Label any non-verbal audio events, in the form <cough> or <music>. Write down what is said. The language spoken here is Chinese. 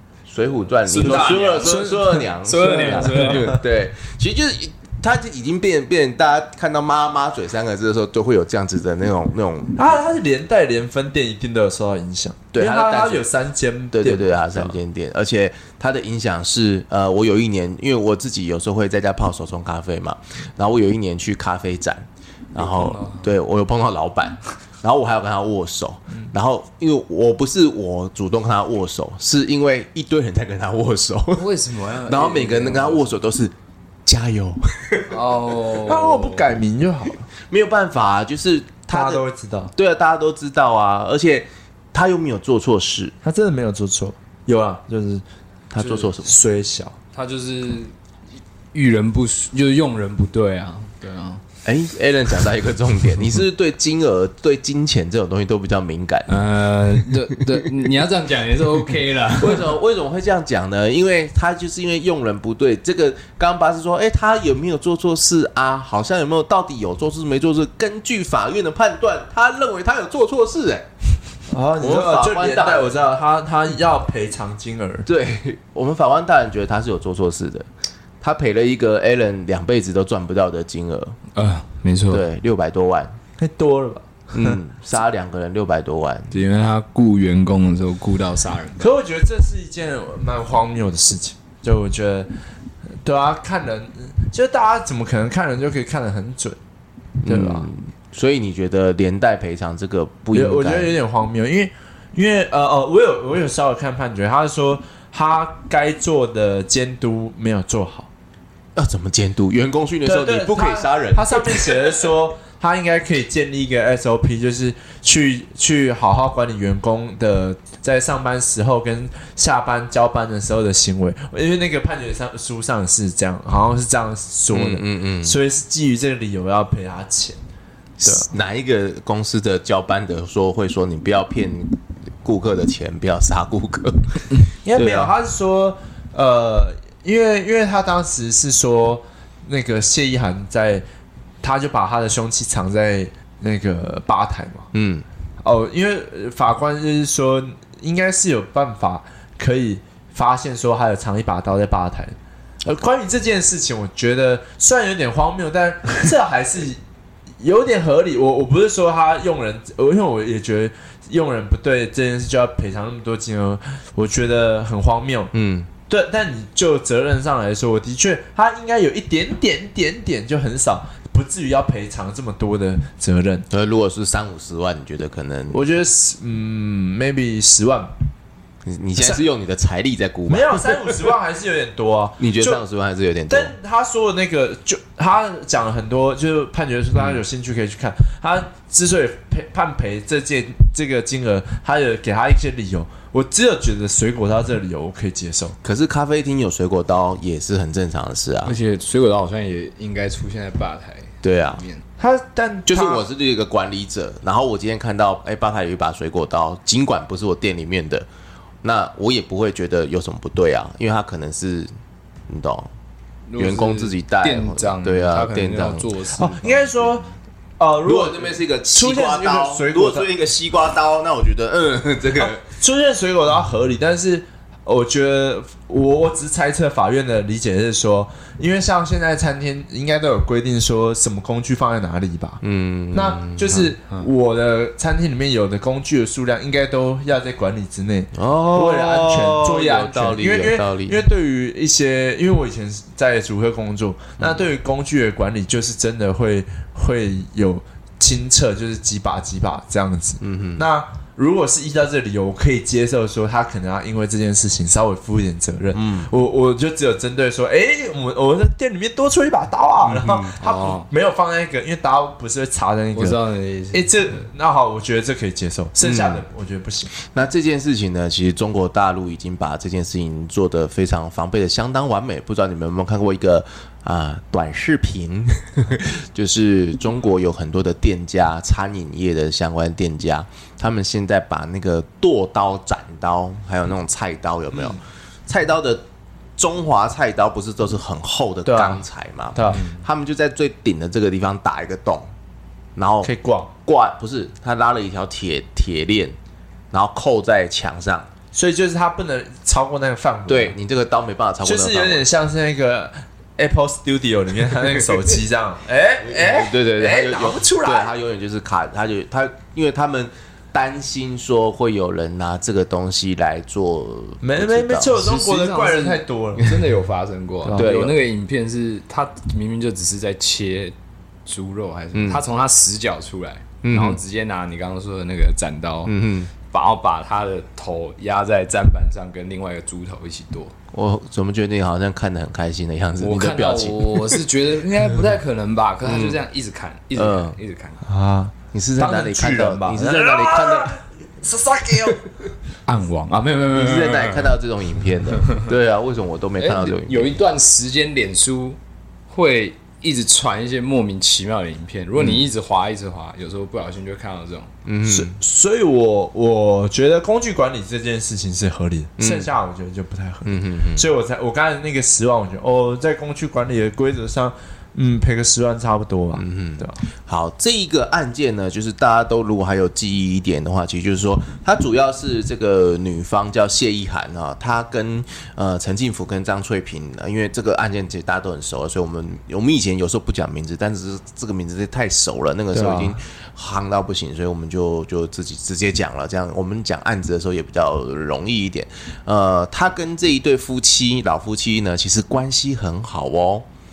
水浒传》里孙面大说娘了说说了娘，孙二娘孙二娘对，其实就是。他就已经变变，大家看到“妈妈嘴”三个字的时候，都会有这样子的那种那种，啊，它是连带连分店一定都有受到影响，对因为它它的淡它水有三间店，对对对啊，三间店，而且它的影响是，呃，我有一年，因为我自己有时候会在家泡手冲咖啡嘛，然后我有一年去咖啡展，然后对我有碰到老 <laughs> 板，然后我还有跟他握手，然后因为我不是我主动跟他握手，是因为一堆人在跟他握 <laughs> 手，为什么要？然后每个人跟他握手都是加油， <laughs> 哦，它如果不改名就好了，没有办法、啊就是大他家都的会知道，对啊，大家都知道啊，而且他又没有做错事，他真的没有做错，有啊，就是他做错什么？虽小，他就是遇人不淑，就是用人不对啊，对啊，哎，Alan 讲到一个重 <laughs> 点，你是不是对金额、对金钱这种东西都比较敏感？呃，对对，你要这样讲也是 OK 啦。为什么为什么会这样讲呢？因为他就是因为用人不对。这个刚刚巴斯说，哎，他有没有做错事啊？好像有没有到底有做事没做事？根据法院的判断，他认为他有做错事。哎，哦，你我知们道法就官连大带人我知道他他要赔偿金额，对我们法官大人觉得他是有做错事的，他赔了一个 Alan 两辈子都赚不到的金额， <laughs> 呃，没错，对，六百多万。太多了吧？嗯，杀两个人六百多万，因为他雇员工的时候雇到杀人，可我觉得这是一件蛮荒谬的事情，就我觉得，对啊，看人，就是大家怎么可能看人就可以看得很准，对吧？所以你觉得连带赔偿这个不应有该？我觉得有点荒谬，因为因为呃呃，我有我有稍微看判决，他是说他该做的监督没有做好。要怎么监督？员工训练的时候对你对不可以他杀人他上面写的说，他应该可以建立一个 SOP，就是去去好好管理员工的在上班时候跟下班交班的时候的行为，因为那个判决上书上是这样，好像是这样说的，嗯嗯，所以是基于这个理由要赔他钱。是哪一个公司的交班的说会说你不要骗顾客的钱，不要杀顾客？应该没有，对啊他是说，呃，因为因为他当时是说，那个谢依涵在，他就把他的凶器藏在那个吧台嘛。嗯，哦，因为呃法官就是说，应该是有办法可以发现说他有藏一把刀在吧台。呃，关于这件事情，我觉得虽然有点荒谬，但这还是有点合理。我我不是说他用人，呃因为我也觉得用人不对这件事就要赔偿那么多金额，我觉得很荒谬。嗯，对，但你就责任上来说，我的确他应该有一点点点点就很少，不至于要赔偿这么多的责任。呃那如果是三五十万，你觉得可能我觉得是，嗯，maybe 十万，你你现在是用你的财力在估吗没？有三五十万还是有点多啊。你觉得就三十万还是有点多？但他说的那个，就他讲了很多，就是判决书，大家有兴趣可以去看。他之所以赔判赔这件这个金额，他有给他一些理由。我只有觉得水果刀这个理由我可以接受，可是咖啡厅有水果刀也是很正常的事啊而。且水果刀好像也应该出现在吧台对啊里，面。他但就是他我是一个管理者，然后我今天看到哎吧台有一把水果刀，尽管不是我店里面的，那我也不会觉得有什么不对啊，因为他可能是你懂如果是员工自己带店长对啊他可能店长要做事哦，应该说，呃，如如果果这边是一个出西现这瓜个刀，水如果果刀出现一个西瓜刀，那我觉得，嗯，这个、出现水果刀合理，但是我觉得我我只是猜测法院的理解是说，因为像现在餐厅应该都有规定说什么工具放在哪里吧，嗯，那就是我的餐厅里面有的工具的数量应该都要在管理之内。哦为了安全，作业有安道全，理，因为因有道为理，因为对于一些，因为我以前是在主科工作，那对于工具的管理，就是真的会会有清澈，就是几把几把这样子。嗯哼，那如果是依照这个理由，我可以接受说他可能要因为这件事情稍微负一点责任。嗯，我我就只有针对说，诶，我我的店里面多出一把刀啊，然后他不、哦没有放在那个，因为刀不是会插在那我知个。道你的意思。诶，这那好，我觉得这可以接受，剩下的我觉得不行。那这件事情呢，其实中国大陆已经把这件事情做得非常防备的相当完美。不知道你们有没有看过一个啊、呃短视频， <laughs> 就是中国有很多的店家，餐饮业的相关店家，他们现在把那个剁刀、斩刀，还有那种菜刀，有没嗯有？菜刀的中华菜刀不是都是很厚的对啊钢材吗？对啊他们就在最顶的这个地方打一个洞，然后可以逛，挂不是，他拉了一条铁铁链，然后扣在墙上。所以就是它不能超过那个范围。对你这个刀没办法超过就那个是范围，有点像是那个 Apple Studio 里面它那个手机这样，哎哎，对对对，哎他就拿有不出对他来，永远就是卡，他就他，因为他们担心说会有人拿这个东西来做，没不知没道没错，中国的怪人太多了。 <laughs> 真的有发生过、啊。对啊有那个影片是他明明就只是在切猪肉还是嗯什么，他从他死角出来，然后直接拿你刚刚说的那个斩刀，嗯然后把他的头压在砧板上，跟另外一个猪头一起剁。我怎么觉得你好像看得很开心的样子？我你的看到表情，我我是觉得应该不太可 <laughs> 能吧，可是他就这样一直砍，一直嗯砍，一直砍，啊，你是在哪里看到当成巨人吧？你是在哪里看到？暗网啊，没有没有没有，你是在哪没里看到这种影片的？对啊，为什么我都没看到这有种影片？有一段时间脸书会一直传一些莫名其妙的影片，如果嗯你一直滑一直滑，有时候不小心就会看到这种。所所以我，我觉得工具管理这件事情是合理的，剩下我觉得就不太合理。所以我才我刚才那个十万，我觉得哦，在工具管理的规则上，嗯，赔个十万差不多吧。嗯对吧？好，这一个案件呢，就是大家都如果还有记忆一点的话，其实就是说，它主要是这个女方叫谢依涵啊，她跟呃陈进福跟张翠萍、呃因为这个案件其实大家都很熟了，所以我们我们以前有时候不讲名字，但是这个名字太熟了，那个时候已经夯到不行，所以我们就就自己直接讲了，这样我们讲案子的时候也比较容易一点。呃，她跟这一对夫妻老夫妻呢，其实关系很好哦。